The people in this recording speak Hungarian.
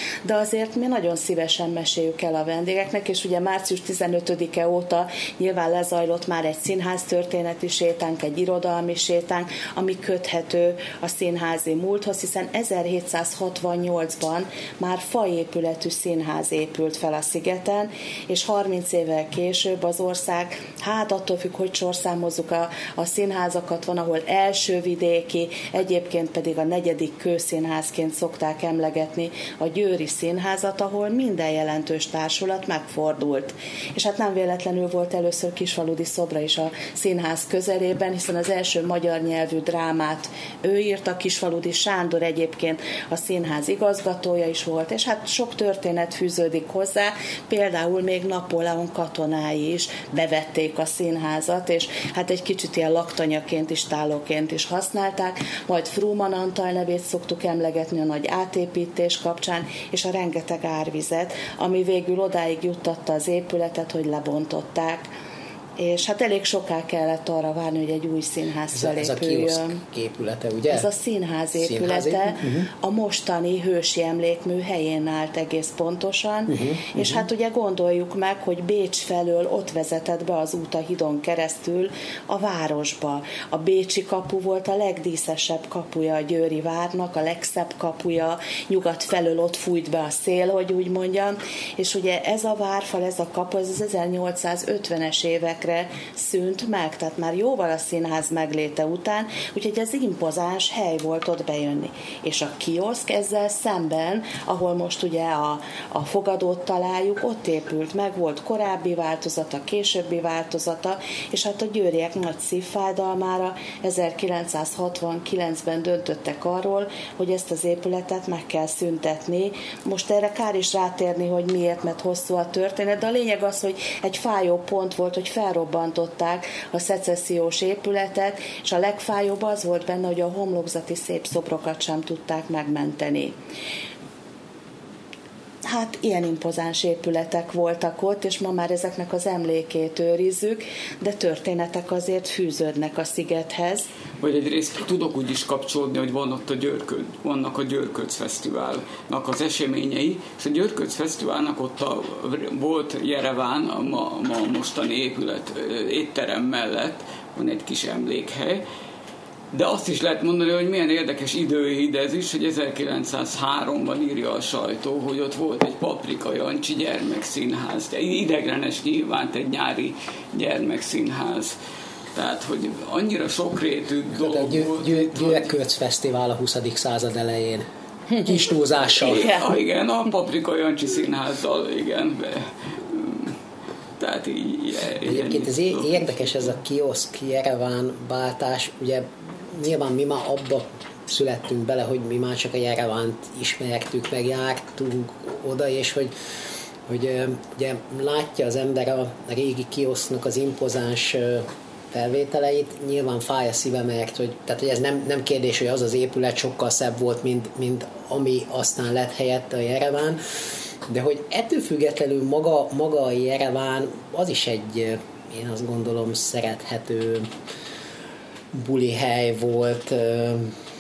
de azért ezeket mi nagyon szívesen meséljük el a vendégeknek, és ugye március 15-e óta nyilván lezajlott már egy színház történeti sétánk, egy irodalmi sétánk, ami köthető a színházi múlthoz, hiszen 1768-ban már faépületű színház épült fel a szigeten, és 30 évvel később az ország, hát attól függ, hogy sorszámozzuk a, a színházakat, van, ahol első vidéki, egyébként pedig a negyedik kőszínházként szokták emlegetni a Győri Színházat, ahol minden jelentős társulat megfordult. És hát nem véletlenül volt először Kisfaludi szobra is a színház közelében, hiszen az első magyar nyelvű drámát ő írta, Kisfaludi Sándor egyébként a színház igazgatója is volt, és hát sok történet fűződik hozzá, például még Napóleon katonái is bevették a színházat, és hát egy kicsit ilyen laktanyaként is, tálóként is használták, majd Fruman Antal nevét szoktuk emlegetni a nagy átépítés kapcsán, és a rengeteg árvizet, ami végül odáig juttatta az épületet, hogy lebontották és hát elég soká kellett arra várni, hogy egy új színház ez a, ez a épülete, ugye? Ez a színház épülete, színház uh-huh. a mostani hősi emlékmű helyén állt egész pontosan, uh-huh. és uh-huh. hát ugye gondoljuk meg, hogy Bécs felől ott vezetett be az út a hidon keresztül a városba. A Bécsi kapu volt a legdíszesebb kapuja a Győri várnak, a legszebb kapuja, nyugat felől ott fújt be a szél, hogy úgy mondjam, és ugye ez a várfal, ez a kapu, ez az 1850-es évekre évekre szűnt meg, tehát már jóval a színház megléte után, úgyhogy ez impozáns hely volt ott bejönni. És a kioszk ezzel szemben, ahol most ugye a, a fogadót találjuk, ott épült meg, volt korábbi változata, későbbi változata, és hát a győriek nagy szívfájdalmára 1969-ben döntöttek arról, hogy ezt az épületet meg kell szüntetni. Most erre kár is rátérni, hogy miért, mert hosszú a történet, de a lényeg az, hogy egy fájó pont volt, hogy fel felrobbantották a szecessziós épületet, és a legfájóbb az volt benne, hogy a homlokzati szép szobrokat sem tudták megmenteni hát ilyen impozáns épületek voltak ott, és ma már ezeknek az emlékét őrizzük, de történetek azért fűződnek a szigethez. Vagy egyrészt tudok úgy is kapcsolódni, hogy van ott a Györköd, vannak a Györködsz Fesztiválnak az eseményei, és a Györködsz Fesztiválnak ott a, volt Jereván, a ma, ma mostani épület étterem mellett van egy kis emlékhely, de azt is lehet mondani, hogy milyen érdekes időhíd ez is, hogy 1903-ban írja a sajtó, hogy ott volt egy Paprika Jancsi gyermekszínház. De ideglenes nyilván egy nyári gyermekszínház. Tehát, hogy annyira sokrétű dolog győ, volt. Győ, Fesztivál a 20. század elején. Kis túlzással. Igen, igen, a Paprika Jancsi színházzal, igen. Tehát így, Egyébként ez érdekes ez a kioszk Jereván váltás, ugye nyilván mi már abba születtünk bele, hogy mi már csak a Jerevánt ismertük, meg jártunk oda, és hogy, hogy ugye látja az ember a régi kiosznak az impozáns felvételeit, nyilván fáj a szíve, mert hogy, tehát, hogy ez nem, nem kérdés, hogy az az épület sokkal szebb volt, mint, mint ami aztán lett helyette a Jereván, de hogy ettől függetlenül maga, maga a Jereván az is egy, én azt gondolom, szerethető buli hely volt,